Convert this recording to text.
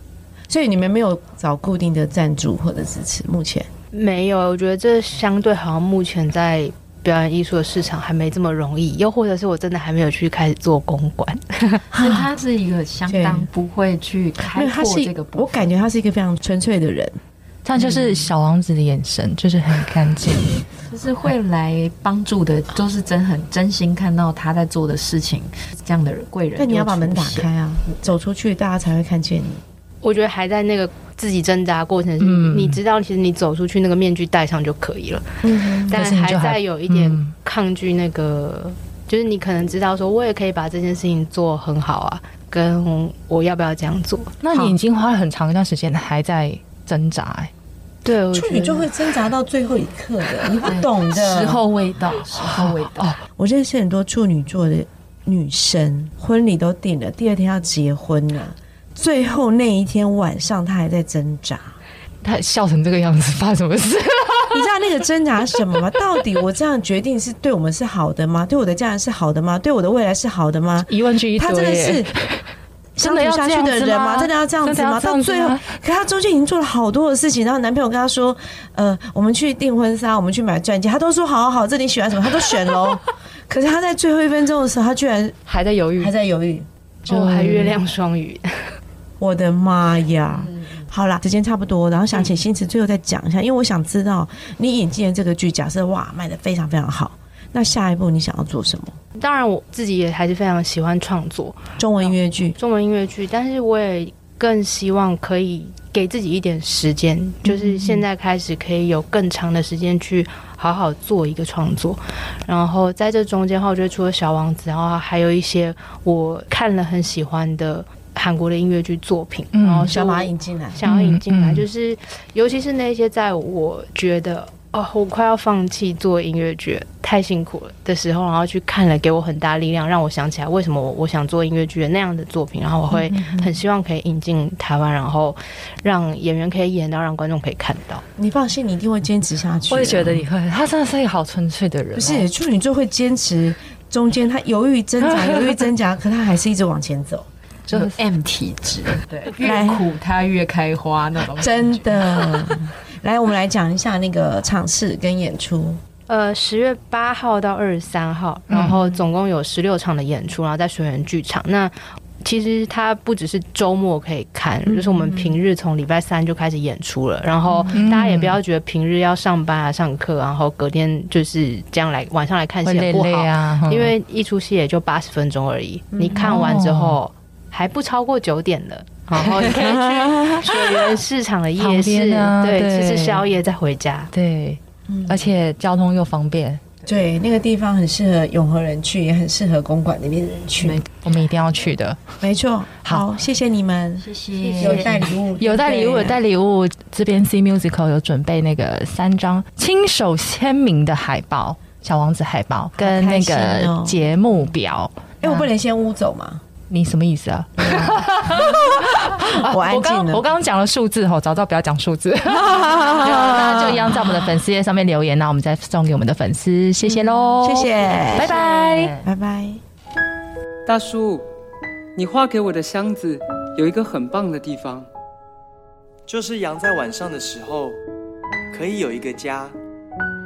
所以你们没有找固定的赞助或者支持，目前。没有，我觉得这相对好像目前在。表演艺术的市场还没这么容易，又或者是我真的还没有去开始做公关， 所以他是一个相当不会去没开有，他拓是这个部我分。感觉他是一个非常纯粹的人，他嗯就是小王子的眼神，就是很干净。就是会来帮助的，都是真很真心看到他在做的事情，这样的贵人。但你要把门打开，啊，走出去，大家才会看见你。我觉得还在那个自己挣扎过程中，嗯你知道，其实你走出去那个面具戴上就可以了。嗯，但可是你还就还在有一点嗯抗拒那个，就是你可能知道说，我也可以把这件事情做很好啊，跟我要不要这样做？那你已经花了很长一段时间还在挣扎、欸，对，我处觉女得就会挣扎到最后一刻的，你不懂的。哦时，候未到，时候未到。我认识很多处女座的女生，婚礼都定了，第二天要结婚了，最后那一天晚上她还在挣扎。他笑成这个样子，发生什么事？你知道那个挣扎是什么吗？到底我这样决定是对我们是好的吗？对我的家人是好的吗？对我的未来是好的吗？疑问 句一堆、他真的是欸。 相处下去的人吗？真真的的要要这这样样子子吗？吗到最后，可他中间已经做了好多的事情，然后男朋友跟他说：“呃，我们去订婚纱，我们去买钻戒。”他都说：“好好好，这你喜欢什么？”他都选 喽。可是他在最后一分钟的时候，他居然还在犹豫还，在犹豫。哦，还月亮双鱼，我的妈呀！好啦，时间差不多，然后想请新慈最后再讲一下，因为我想知道你引进的这个剧，假设哇卖的非常非常好，那下一步你想要做什么？当然我自己也还是非常喜欢创作中文音乐剧，中文音乐剧，但是我也更希望可以给自己一点时间，就是现在开始可以有更长的时间去好好做一个创作。然后在这中间的话，我觉得除了《小王子》，然后还有一些我看了很喜欢的韩国的音乐剧作品，嗯然后想小把它马引进来。想要引进来，嗯嗯就是尤其是那些在我觉得哦，我快要放弃做音乐剧了，太辛苦了的时候，然后去看了，给我很大力量，让我想起来为什么我我想做音乐剧的那样的作品，然后我会很希望可以引进台湾，然后让演员可以演到，让观众可以看到。你放心，你一定会坚持下去、啊。我也觉得你会，他真的是一个好纯粹的人、哦。不是处女座会坚持，中间他犹豫挣 扎，犹豫挣扎，可他还是一直往前走。就是哦 M 体质，对，越苦它越开花那哎种。真 的，来，我们来讲一下那个场次跟演出。呃，十月八号到二十三号，然嗯后总共有十六场的演出，然后在水源剧场。那其实它不只是周末可以看，就是我们平日从礼拜三就开始演出了。然后嗯大家也不要觉得平日要上班啊、上课，然后隔天就是这样来晚上来看戏也不好，啊嗯因为一出戏也就八十分钟而已。你看完哦之后。还不超过九点了，然后你可以去水源市 场的夜市，啊对，对吃吃宵夜再回家。对，嗯而且交通又方便，对，那个地方很适合永和人去，也很适合公馆那边的人去。没我们一定要去的。错，好，谢谢你们，谢谢，有带礼物，有带礼物，有带礼物。这边 C Musical 有准备那个三张亲手签名的海报，《小王子》海报跟那开心个哦节目表。哎，我不能先污走吗？你什么意思啊？我安我静刚了啊我刚刚讲了数字吼，早知道不要讲数 字，对大家就一样在我们的粉丝页上面留言，那我们再送给我们的粉丝，谢谢喽，嗯谢，谢，哦拜拜。拜拜。大叔，你画给我的箱子有一个很棒的地方，就是羊在晚上的时候可以有一个家。